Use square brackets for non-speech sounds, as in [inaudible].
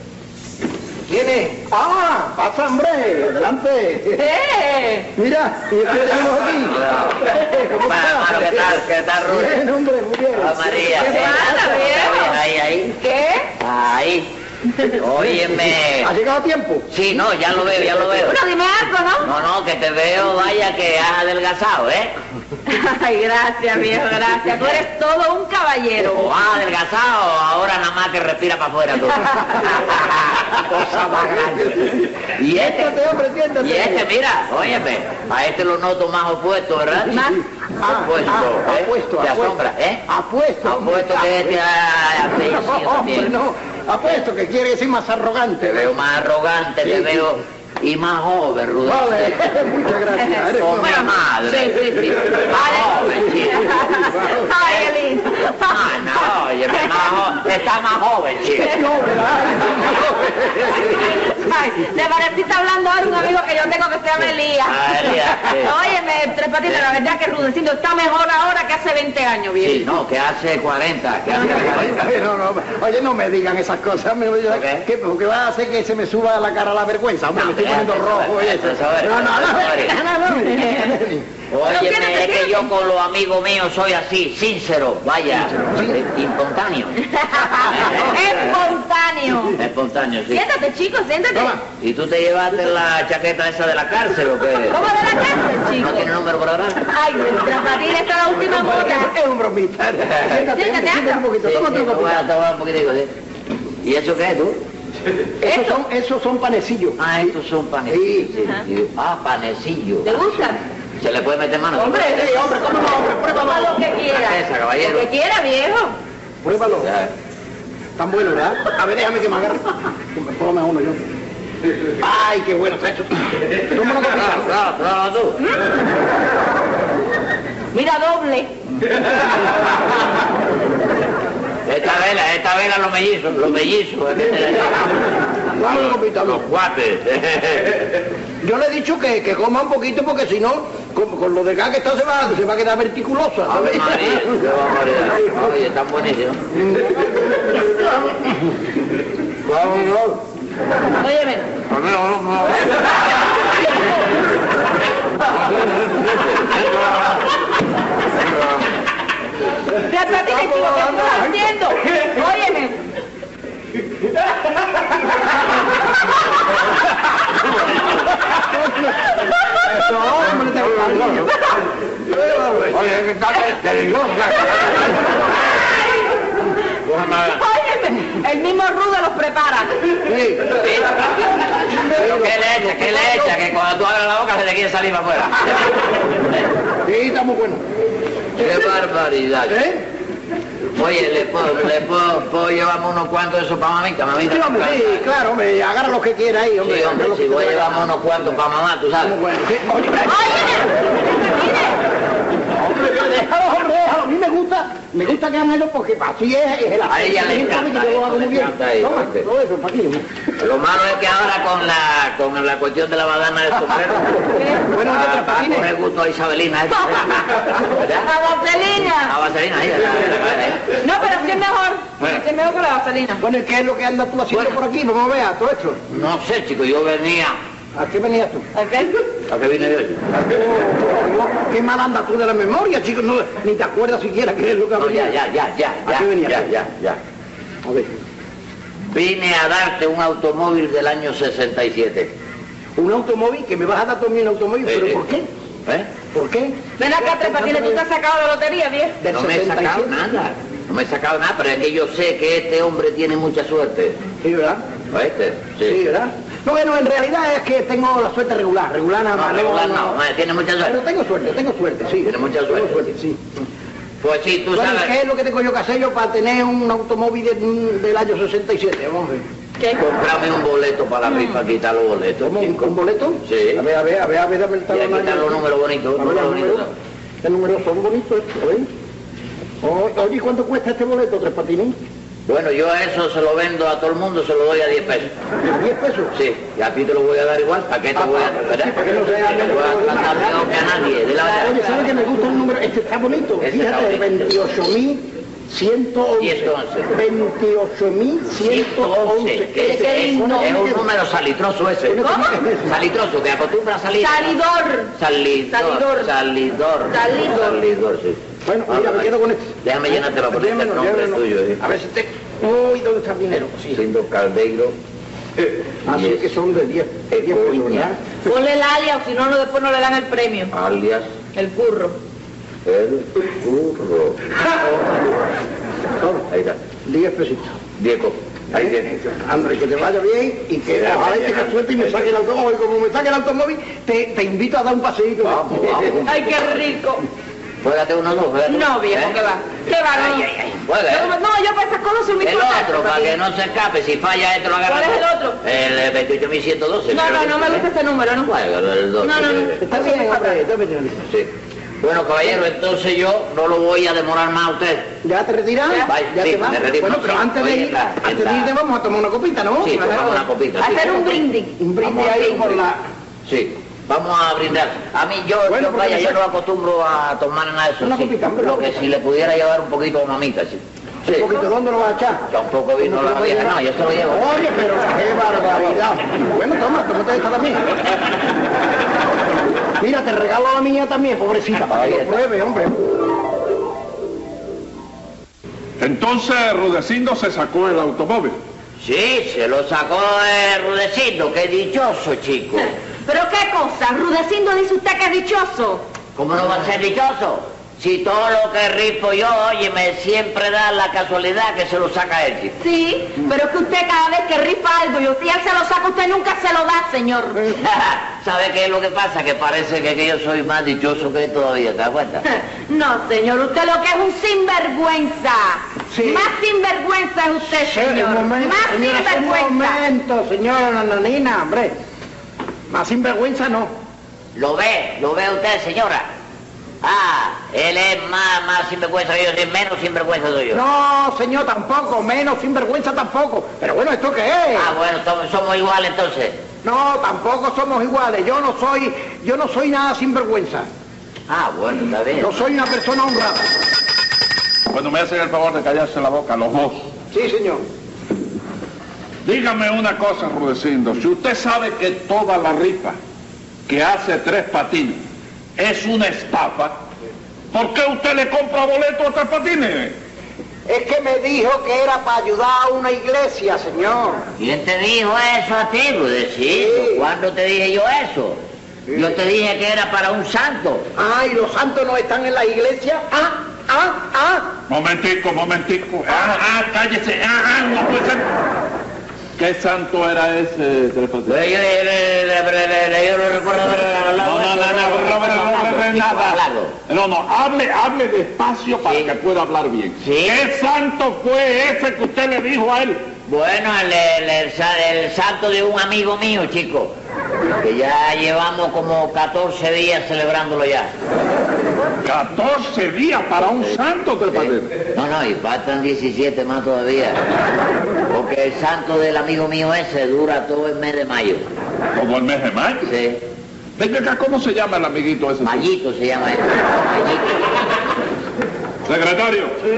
¿Quién es? ¡Ah! ¡Pasa, hombre! ¡Adelante! ¡Eh! Mira, y este tenemos aquí. ¿Cómo Bueno, estás? ¿qué tal? ¿Qué tal, Rubén? Bien, hombre, muy bien. Ah, María. ¿Qué eh, pasa, viejo? Ahí, ahí. ¿Qué? Ahí. Óyeme. ¿Ha llegado a tiempo? Sí, no, ya lo veo, ya lo veo. Bueno, dime algo, ¿no? No, no, que te veo, vaya, que has adelgazado, ¿eh? [laughs] Ay, gracias, viejo, gracias. Tú eres todo un caballero. O has adelgazado, ahora nada más que respira para afuera tú. Cosa más grande. Y este, Siéntate, hombre, siéntate. y este, mira, óyeme, a este lo noto más opuesto, ¿verdad? Más. Ah, opuesto, ah, ¿eh? apuesto, Te apuesto. asombra, ¿eh? Apuesto, hombre, Apuesto que este ha No, apellido hombre, también. no. Apuesto que quiere decir más arrogante, Te veo veo. más arrogante, Sí, te sí. veo y más joven, Vale, Rudolf. muchas [laughs] gracias. eres Como bueno. la madre. Sí, sí, sí. Más joven, chico. Ay, qué lindo. Ah, no, oye, más joven. Está más joven, chico. No, ¿verdad? Ay, de parecí está hablando ahora un amigo que yo tengo que se llama Elías. Ah, Elías, sí. Óyeme, Tres Patines, la verdad que Rudecindo está mejor ahora que hace 20 años, viejo. Sí, no, que hace 40, que hace 40. Ay, no, no, oye, no me digan esas cosas. hombre, oye, ¿Por qué? ¿qué? Porque va a hacer que se me suba a la cara la vergüenza. Hombre, No, me estoy hombre, poniendo déjate rojo. saber, oye. déjate saber, No, no, déjate no, no, no, no. Oye, Pero quédate, es que quédate. yo con los amigos míos soy así, sincero, vaya, eh, espontáneo. [laughs] Espontáneo. Espontáneo, sí. Siéntate, chico, siéntate. Toma. ¿Y tú te llevaste la chaqueta esa de la cárcel o qué? ¿Cómo de la cárcel, chico? ¿No tiene número por [laughs] ahora? Ay, Tres Patines, esta es la última gota. Es un bromista. Siéntate, Siéntate, siéntate anda. un poquito. Sí, Toma sí, otro te voy copito. a tomar un poquitico, sí. ¿Y eso qué es tú? Esos son, esos son panecillos. Ah, estos son panecillos. Sí. sí. Ajá. Y yo, Ah, panecillo. ¿Te gusta? ¿Se le puede meter mano? Hombre, sí, hombre, cómo no, hombre, Toma pruébalo. lo que quiera. Esa, caballero. Lo que quiera, viejo. Pruébalo. Ya. eh, Tan bueno, ¿verdad? A ver, déjame que me agarre. Póngame uno yo. Ay, qué bueno, está hecho. Toma una copita. Prueba, prueba tú. Mira, doble. Esta vela, esta vela los mellizos, los [laughs] mellizos. Dame una copita, Los no. [laughs] cuates. Yo le he dicho que, que coma un poquito porque si no, con, con lo de acá que está se va, se va a quedar verticulosa. Ave ¿sabes? María, qué barbaridad. Oye, están buenísimos. Óyeme. Tres Patines, chico, ¿qué estás haciendo? Óyeme. Eso, hombre, te voy a dar. Oye, que tal peligrosa. Óyeme. El mismo Rudo los prepara. Sí. Pero qué leche, qué leche, que cuando tú abres la boca se te quiere salir para afuera. Sí, está muy bueno. Qué barbaridad. ¿Eh? Oye, ¿le puedo, le puedo, puedo llevarme unos cuantos de esos para mamita? Mamita, Sí, hombre, sí, claro, hombre, agarra lo que quiera ahí, hombre. Sí, hombre, agarra lo si que voy a te vaya. llevarme unos cuantos para mamá, tú sabes. Muy bueno, sí. Oye, Óyeme. déjalo, hombre, déjalo. A mí me gusta, me gusta que hagan eso porque así es, es el A ella le Yo encanta lo eso, hago le muy bien. encanta eso, Toma, hombre. todo eso, para aquí. Lo malo es que ahora con la, con la cuestión de la badana de ah, sombrero, [laughs] Bueno, va- oye, Tres va a Patines. coger gusto a [laughs] Isabelina. ¿eh? ¿Verdad? La A vaselina. Vaselina, ahí, a la- a la- ¿eh? No, pero sí es mejor. Sí es mejor que la vaselina. Bueno, ¿y qué es lo que andas tú haciendo Bueno. por aquí? Vamos a ver a todo esto. No sé, chico, yo venía... ¿A qué venías tú? ¿Ok? ¿A qué vine yo? No, Oh, Qué mal andas tú de la memoria, chico. No, ni te acuerdas siquiera qué es lo que No, había. ya, ya, ya, ya, ¿A qué ya, venía? ya, ya, ya. A ver, Vine a darte un automóvil del año 67. un automóvil, que me vas a dar también un automóvil, Eh, pero eh. ¿por qué? ¿Eh? ¿Por qué? Ven acá, Tres Patines, tú te has sacado de lotería, viejo. Del no me he sacado 77. nada, no me he sacado nada, pero es que yo sé que este hombre tiene mucha suerte. Sí, ¿verdad? ¿Oíste? Sí. ¿verdad? No, bueno, en realidad es que tengo la suerte regular, regular nada No, más. regular no, eh, tiene mucha Pero suerte. tengo suerte, tengo suerte, sí. Tiene mucha Tengo suerte. sí. Pues sí, tú Bueno, ¿y ¿qué sabes, es lo que tengo yo que hacer yo para tener un automóvil de- del año 67? Vamos a ver. ¿Qué? comprame un boleto para la rifa, quita los boletos. ¿Cómo? ¿Un, chico. un boleto? Sí. A ver, a ver, a ver, a ver, dame el Y aquí talón están ahí. los números bonitos, A ver, números los números. bonitos. ¿Qué números son bonitos estos? A ver. O- Oye, ¿cuánto cuesta este boleto, Tres Patines? Bueno, yo eso se lo vendo a todo el mundo, se lo doy a 10 pesos. ¿A 10 pesos? Ah, Sí, y a ti te lo voy a dar igual, ¿para qué te voy a dar? Sí, para que no sea- Te voy a tratar peor que a nadie, de la Oye, verdad. ¿sabes que me gusta el número? Este está bonito. Este está Fíjate, bonito. 28.111. 111. 28.111. que Ese ese Es, es un es un número. número salitroso ese. ¿Cómo? Salitroso, que acostumbra a salir. Salidor. Salidor. Salidor. Salidor. Salidor. Salidor, sí. Bueno, mira, me quedo con este. Déjame llenarte la boleta, el Llévenlo, nombre llévenlo. tuyo. eh. A ver si te... Uy, ¿dónde está el dinero? Sí. Eh, Siendo Caldeiro. Así Yes. que son de 10. de 10 Coño. pesos, ¿verdad? Ponle el alias, o si no, no, después no le dan el premio. alias El curro. El Curro. Ahí está. 10 pesitos. Diego. Ahí tienes. André, que te vaya bien y que ojalá y tengas suerte y me saque el automóvil. Como me saque Pues el automóvil, te, te invito a dar un paseíto. Vamos, vamos. Ay, qué rico. Juégate uno, dos. juégate uno. No, viejo, ¿Eh? ¿qué va? ¿Qué va? No, Ay, ay, ay. Juega, Yo eh. como- no, yo para esas cosas soy muy El corta, otro, para Patines. que no se escape, si falla esto lo agarra. ¿Cuál es el tú. otro? El eh, 28.112. No, no, no me gusta ese número, no. Juega, el 12. [laughs] No, no, no. Está bien, hombre, está bien. eh, Sí. Bueno, caballero, entonces yo no lo voy a demorar más a usted. ¿Ya te retiras? Vaya, ¿Ya sí, te vas? me retiro. [laughs] Bueno, pero Sí, antes de oye, ir, está, antes de está. irte vamos a tomar una copita, ¿no? Sí, tomamos una copita. sí. Hacer un brindis. Un brindis Vamos a ahí brindar. por la... Sí, vamos a brindar. A mí yo, Bueno, yo, porque vaya, me yo saca- no acostumbro a tomar nada de eso. Una sí. copita, hombre, Lo una que copita. si le pudiera llevar un poquito a mamita, sí. Sí. Un poquito, ¿dónde lo vas a echar? Ya un poco ¿Dónde vino la lo vas a vieja. llevar? No, yo se lo llevo. Oye, pero qué barbaridad. Bueno, toma, tómate esta también. Mira, te regalo la mía también, pobrecita, para que Ahí lo está. pruebe, hombre. Entonces Rudecindo se sacó el automóvil. Sí, se lo sacó de Rudecindo, qué dichoso, chico. Pero qué cosa, Rudecindo dice usted que es dichoso. ¿Cómo no va a ser dichoso? Si todo lo que rifo yo, oye, me siempre da la casualidad que se lo saca él, chico. [laughs] Sí, pero es que usted cada vez que rifa algo y usted se lo saca, usted nunca se lo da, señor. [laughs] ¿Sabe qué es lo que pasa? Que parece que, que yo soy más dichoso que él todavía, ¿te das cuenta? No, señor, usted lo que es un sinvergüenza. Sí. Más sinvergüenza es usted, señor. Un momento, Más señora, sinvergüenza. un momento, señora Nananina, hombre. Más sinvergüenza no. ¿Lo ve? ¿Lo ve usted, señora? Ah, él es más, más sinvergüenza que yo, soy menos sinvergüenza soy yo. No, señor, tampoco, menos sinvergüenza tampoco. Pero bueno, ¿esto qué es? Ah, bueno, to- somos iguales entonces. No, tampoco somos iguales. Yo no soy, yo no soy nada sinvergüenza. Ah, bueno, está bien. Yo soy una persona honrada. Cuando me hacen el favor de callarse la boca, los dos. Sí, señor. Dígame una cosa, Rudecindo. Si usted sabe que toda la rifa que hace tres patines es una estafa, ¿por qué usted le compra boleto a tres patines? Es que me dijo que era para ayudar a una iglesia, señor. ¿Quién te dijo eso a ti, Rudecindo? Sí. ¿Cuándo te dije yo eso? Sí. Yo te dije que era para un santo. Ay, los santos no están en la iglesia. Ah, ah, ah. Momentico, momentico. Ah, ah, cállese. Ah, ah, no puede ser. ¿Qué santo era ese tres Yo, yo, patines? yo, yo no recuerdo No, no, no, no, no, no, no, no, no, nada. No, no, hable, hable despacio para Sí. que pueda hablar bien. Sí. ¿Qué santo fue ese que usted le dijo a él? Bueno, el, el- el sa- el santo de un amigo mío, chico, que ya llevamos como 14 días celebrándolo ya. 14 días para un santo, tres patines. No, no, y faltan 17 más todavía, porque el santo del amigo mío ese dura todo el mes de mayo. Como el mes de mayo. Sí. Venga acá, ¿cómo se llama el amiguito ese? Mayito se llama él. Mayito. Secretario,